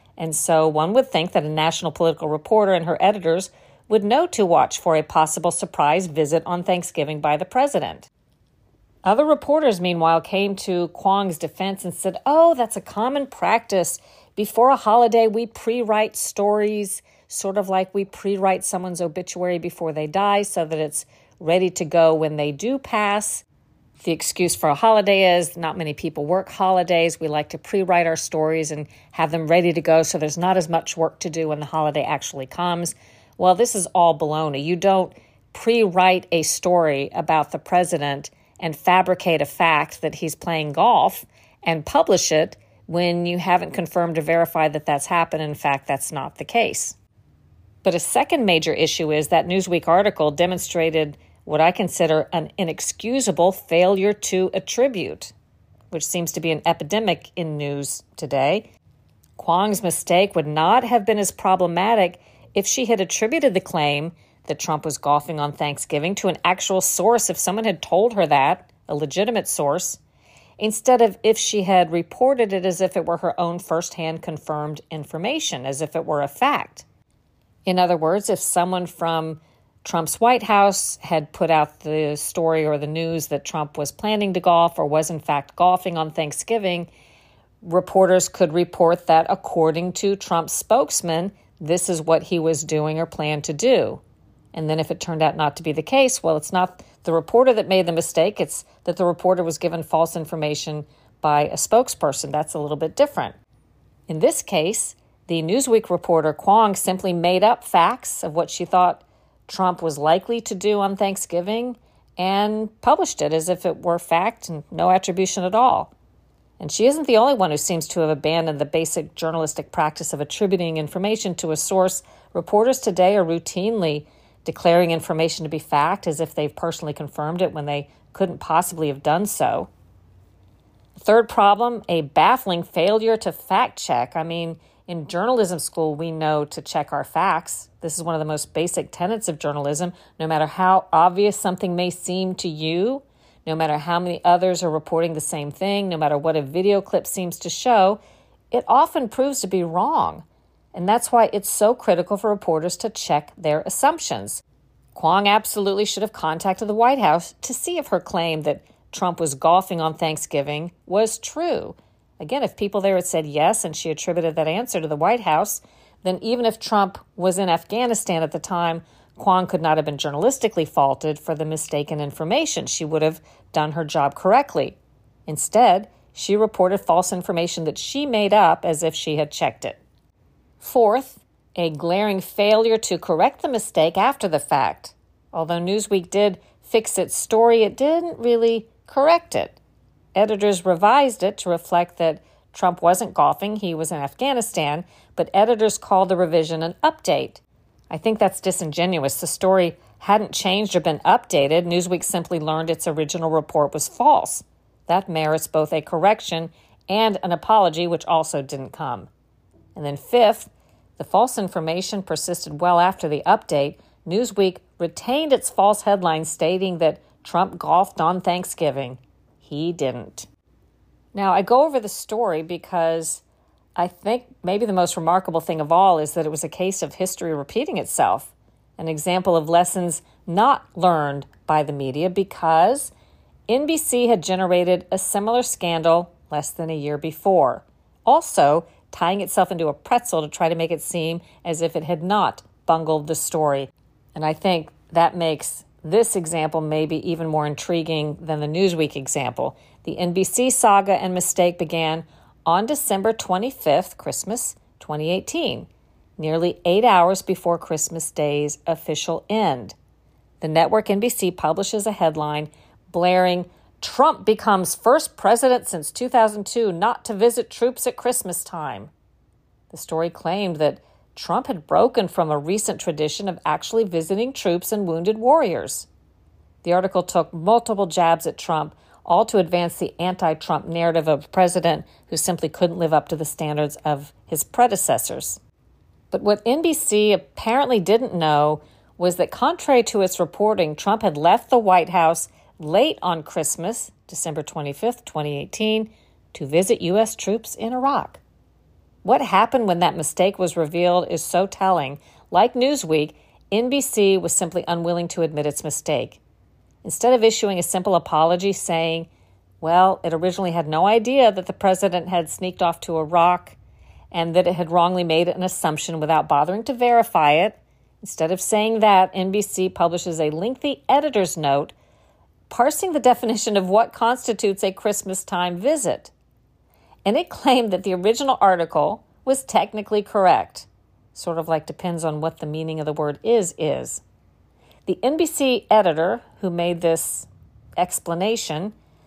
And so one would think that a national political reporter and her editors would know to watch for a possible surprise visit on Thanksgiving by the president. Other reporters, meanwhile, came to Kwong's defense and said, Oh, that's a common practice. Before a holiday, we pre write stories, sort of like we pre write someone's obituary before they die so that it's ready to go when they do pass. The excuse for a holiday is not many people work holidays. We like to pre write our stories and have them ready to go so there's not as much work to do when the holiday actually comes. Well, this is all baloney. You don't pre write a story about the president and fabricate a fact that he's playing golf and publish it when you haven't confirmed or verified that that's happened. In fact, that's not the case. But a second major issue is that Newsweek article demonstrated what I consider an inexcusable failure to attribute, which seems to be an epidemic in news today. Kwong's mistake would not have been as problematic if she had attributed the claim that Trump was golfing on Thanksgiving to an actual source, if someone had told her that, a legitimate source, instead of if she had reported it as if it were her own firsthand confirmed information, as if it were a fact. In other words, if someone from Trump's White House had put out the story or the news that Trump was planning to golf or was in fact golfing on Thanksgiving, reporters could report that according to Trump's spokesman, this is what he was doing or planned to do. And then if it turned out not to be the case, well, it's not the reporter that made the mistake, it's that the reporter was given false information by a spokesperson. That's a little bit different. In this case, the Newsweek reporter Kwong simply made up facts of what she thought Trump was likely to do on Thanksgiving and published it as if it were fact and no attribution at all. And she isn't the only one who seems to have abandoned the basic journalistic practice of attributing information to a source. Reporters today are routinely declaring information to be fact as if they've personally confirmed it when they couldn't possibly have done so. Third problem, a baffling failure to fact check. I mean, in journalism school, we know to check our facts. This is one of the most basic tenets of journalism. No matter how obvious something may seem to you, no matter how many others are reporting the same thing, no matter what a video clip seems to show, it often proves to be wrong. And that's why it's so critical for reporters to check their assumptions. Kwong absolutely should have contacted the White House to see if her claim that Trump was golfing on Thanksgiving was true. Again, if people there had said yes and she attributed that answer to the White House, then even if Trump was in Afghanistan at the time, Kwong could not have been journalistically faulted for the mistaken information. She would have done her job correctly. Instead, she reported false information that she made up as if she had checked it. Fourth, a glaring failure to correct the mistake after the fact. Although Newsweek did fix its story, it didn't really correct it. Editors revised it to reflect that Trump wasn't golfing, he was in Afghanistan, but editors called the revision an update. I think that's disingenuous. The story hadn't changed or been updated. Newsweek simply learned its original report was false. That merits both a correction and an apology, which also didn't come. And then, fifth, the false information persisted well after the update. Newsweek retained its false headline stating that Trump golfed on Thanksgiving. He didn't. Now, I go over the story because I think maybe the most remarkable thing of all is that it was a case of history repeating itself, an example of lessons not learned by the media because NBC had generated a similar scandal less than a year before. Also, tying itself into a pretzel to try to make it seem as if it had not bungled the story. And I think that makes this example maybe even more intriguing than the Newsweek example. The NBC saga and mistake began on December 25th, Christmas 2018, nearly eight hours before Christmas Day's official end. The network NBC publishes a headline blaring, Trump becomes first president since 2002 not to visit troops at Christmas time. The story claimed that Trump had broken from a recent tradition of actually visiting troops and wounded warriors. The article took multiple jabs at Trump, all to advance the anti Trump narrative of a president who simply couldn't live up to the standards of his predecessors. But what NBC apparently didn't know was that, contrary to its reporting, Trump had left the White House late on Christmas, December 25th, 2018, to visit U.S. troops in Iraq. What happened when that mistake was revealed is so telling. Like Newsweek, NBC was simply unwilling to admit its mistake. instead of issuing a simple apology saying, well, it originally had no idea that the president had sneaked off to Iraq and that it had wrongly made an assumption without bothering to verify it. Instead of saying that, NBC publishes a lengthy editor's note parsing the definition of what constitutes a Christmas time visit. And it claimed that the original article was technically correct. Sort of like depends on what the meaning of the word is, is. The NBC editor who made this explanation